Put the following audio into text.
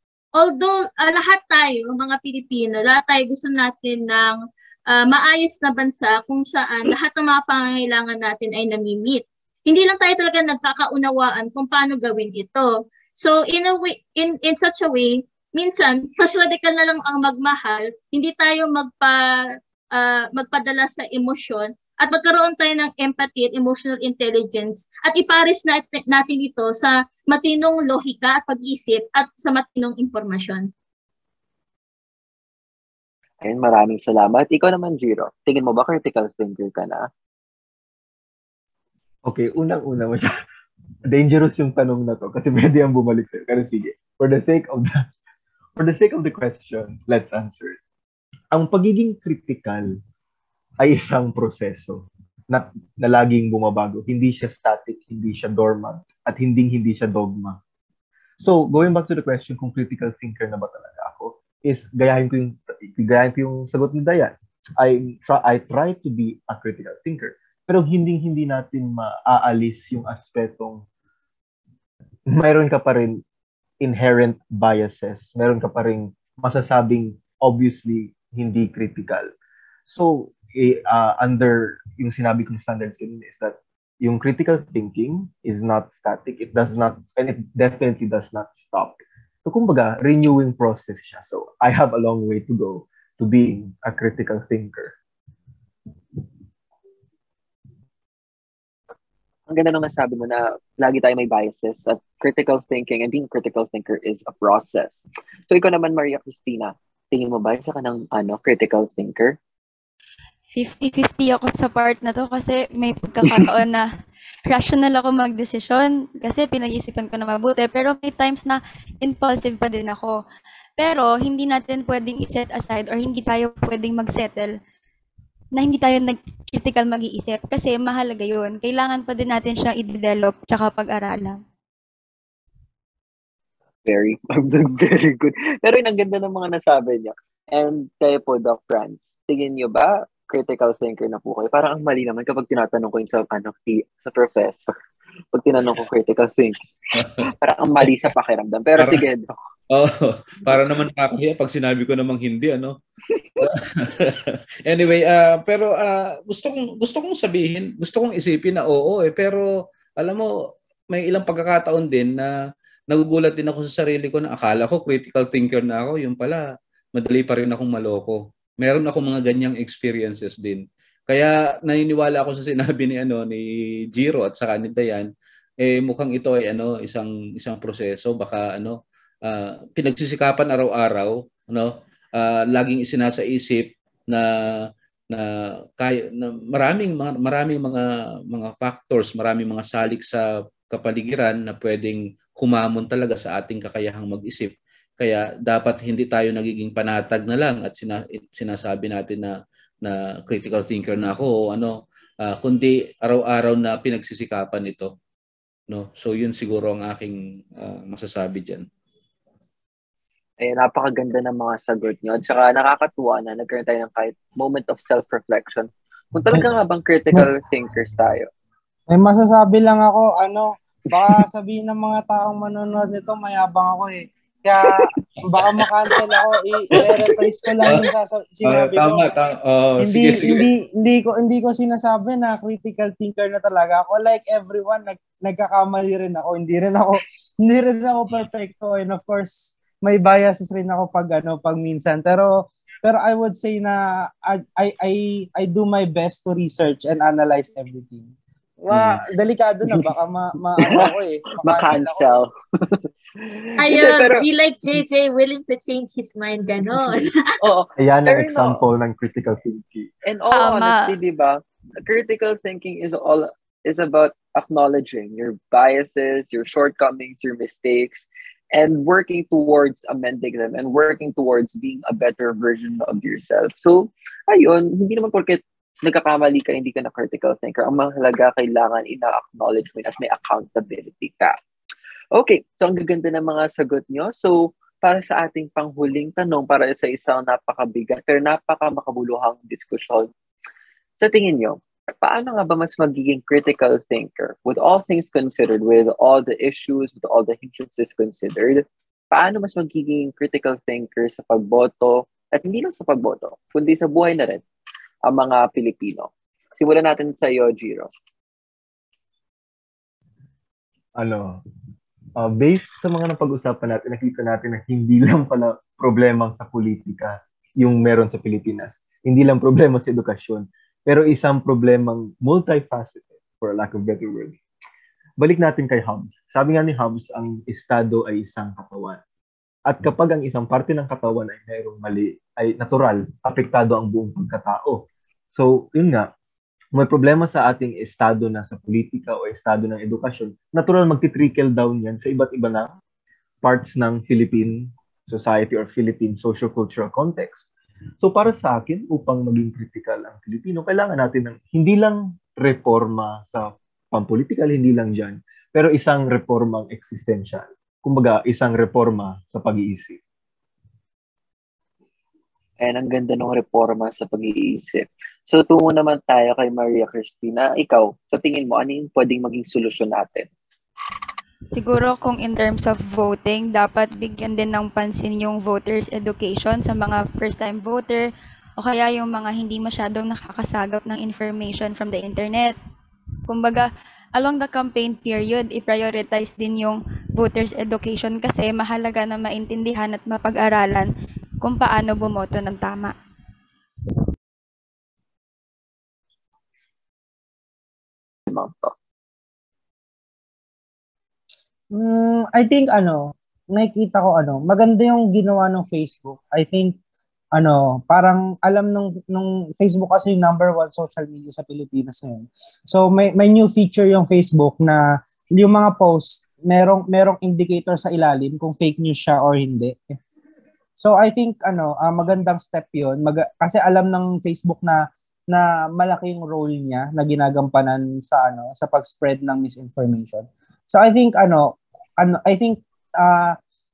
although uh, lahat tayo, mga Pilipino, lahat tayo gusto natin ng uh, maayos na bansa kung saan lahat ng mga pangangailangan natin ay nami-meet. Hindi lang tayo talaga nagkakaunawaan kung paano gawin ito. So in a way in in such a way, minsan mas radikal na lang ang magmahal, hindi tayo magpa uh, magpadala sa emosyon at magkaroon tayo ng empathy at emotional intelligence at ipares na natin ito sa matinong lohika at pag-isip at sa matinong impormasyon. Ayun, maraming salamat. Ikaw naman, Jiro. Tingin mo ba critical thinker ka na? Okay, unang-una mo siya. Dangerous yung tanong na to kasi pwede ang bumalik sa'yo. Pero sige, for the sake of the, for the sake of the question, let's answer it. Ang pagiging critical ay isang proseso na, na laging bumabago. Hindi siya static, hindi siya dormant, at hindi hindi siya dogma. So, going back to the question kung critical thinker na ba talaga ako, is gayahin ko yung, gayahin ko yung sagot ni Dayan. I try, I try to be a critical thinker. Pero hindi hindi natin maaalis yung aspetong mayroon ka pa rin inherent biases. Meron ka pa rin masasabing obviously hindi critical. So, eh, uh, under yung sinabi kong standards kanina is that yung critical thinking is not static. It does not, and it definitely does not stop. So, kumbaga, renewing process siya. So, I have a long way to go to being a critical thinker. Ang ganda nung nasabi mo na lagi tayo may biases at critical thinking and being critical thinker is a process. So, ikaw naman, Maria Cristina, tingin mo ba isa ka ng ano, critical thinker? 50-50 ako sa part na to kasi may pagkakataon na rational ako magdesisyon kasi pinag-isipan ko na mabuti. Pero may times na impulsive pa din ako. Pero hindi natin pwedeng i-set aside or hindi tayo pwedeng mag-settle na hindi tayo nag-critical mag-iisip kasi mahalaga yun. Kailangan pa din natin siyang i-develop tsaka pag-aralan. Very, very good. Pero ang ganda ng mga nasabi niya. And kayo po, Doc Franz, tingin nyo ba, critical thinker na po kayo? Parang ang mali naman kapag tinatanong ko yun sa, ano, sa professor. Pag tinanong ko critical thinking. Parang ang mali sa pakiramdam. Pero Parang- sige, Oh, para naman nakakahiya pag sinabi ko namang hindi ano. anyway, ah pero ah gusto kong gusto kong sabihin, gusto kong isipin na oo eh, pero alam mo may ilang pagkakataon din na nagugulat din ako sa sarili ko na akala ko critical thinker na ako, yung pala madali pa rin akong maloko. Meron ako mga ganyang experiences din. Kaya naniniwala ako sa sinabi ni ano ni Jiro at saka ni Dayan, eh mukhang ito ay ano isang isang proseso baka ano ah, pinagsisikapan araw-araw, ano, ah, laging isinasaisip na na kaya na maraming maraming mga mga factors, maraming mga salik sa kapaligiran na pwedeng humamon talaga sa ating kakayahang mag-isip. Kaya dapat hindi tayo nagiging panatag na lang at sina, sinasabi natin na na critical thinker na ako o ano, ah, kundi araw-araw na pinagsisikapan ito. No? So yun siguro ang aking ah, masasabi diyan. eh, napakaganda ng mga sagot nyo. At saka nakakatuwa na nagkaroon tayo ng kahit moment of self-reflection. Kung talaga nga bang critical thinkers tayo. May masasabi lang ako, ano, baka sabihin ng mga taong manonood nito, mayabang ako eh. Kaya baka makancel ako, i- i-rephrase ko lang yung sasa- sinabi ko. tama, tama. Oh, hindi, sige, sige. hindi hindi ko hindi ko sinasabi na critical thinker na talaga ako. Like everyone, nag, nagkakamali rin ako. Hindi rin ako hindi rin ako perfecto and of course, may biases rin ako pag ano, pag minsan. Pero pero I would say na I I I, I do my best to research and analyze everything. Ma, delikado na baka ma, ma ano ako eh. Ma-cancel. Ayun, pero- be like JJ, willing to change his mind, ganon. Oo. Ayan ang Pero no. example ng critical thinking. And all Tama. honesty, di ba? Critical thinking is all is about acknowledging your biases, your shortcomings, your mistakes, and working towards amending them and working towards being a better version of yourself. So, ayun, hindi naman porket nagkakamali ka, hindi ka na critical thinker. Ang mahalaga, kailangan ina-acknowledge mo at may accountability ka. Okay, so ang gaganda ng mga sagot nyo. So, para sa ating panghuling tanong, para sa isang napakabigat pero napakamakabuluhang diskusyon, sa tingin nyo, paano nga ba mas magiging critical thinker with all things considered, with all the issues, with all the hindrances considered, paano mas magiging critical thinker sa pagboto at hindi lang sa pagboto, kundi sa buhay na rin ang mga Pilipino? Simulan natin sa iyo, Jiro. ano, uh, based sa mga napag-usapan natin, nakita natin na hindi lang pala problema sa politika yung meron sa Pilipinas. Hindi lang problema sa edukasyon, pero isang problemang multifaceted, for lack of better words. Balik natin kay Hobbes. Sabi nga ni Hobbes, ang estado ay isang katawan. At kapag ang isang parte ng katawan ay mayroong mali, ay natural, apektado ang buong pagkatao. So, yun nga, may problema sa ating estado na sa politika o estado ng edukasyon, natural magti-trickle down yan sa iba't iba na parts ng Philippine society or Philippine socio-cultural context. So para sa akin, upang maging critical ang Pilipino, kailangan natin ng hindi lang reforma sa pampolitikal, hindi lang dyan, pero isang reformang existential. Kumbaga, isang reforma sa pag-iisip. And ang ganda ng reforma sa pag-iisip. So, tungo naman tayo kay Maria Cristina. Ikaw, sa tingin mo, ano yung pwedeng maging solusyon natin? Siguro kung in terms of voting, dapat bigyan din ng pansin yung voters education sa mga first-time voter o kaya yung mga hindi masyadong nakakasagap ng information from the internet. Kumbaga, along the campaign period, i-prioritize din yung voters education kasi mahalaga na maintindihan at mapag-aralan kung paano bumoto ng tama. Mm, I think ano, nakikita ko ano, maganda yung ginawa ng Facebook. I think ano, parang alam nung nung Facebook kasi yung number one social media sa Pilipinas ngayon. So may may new feature yung Facebook na yung mga post merong merong indicator sa ilalim kung fake news siya or hindi. So I think ano, ah, magandang step 'yon. Mag- kasi alam ng Facebook na na malaki yung role niya na ginagampanan sa ano sa pag-spread ng misinformation. So I think ano ano I think uh,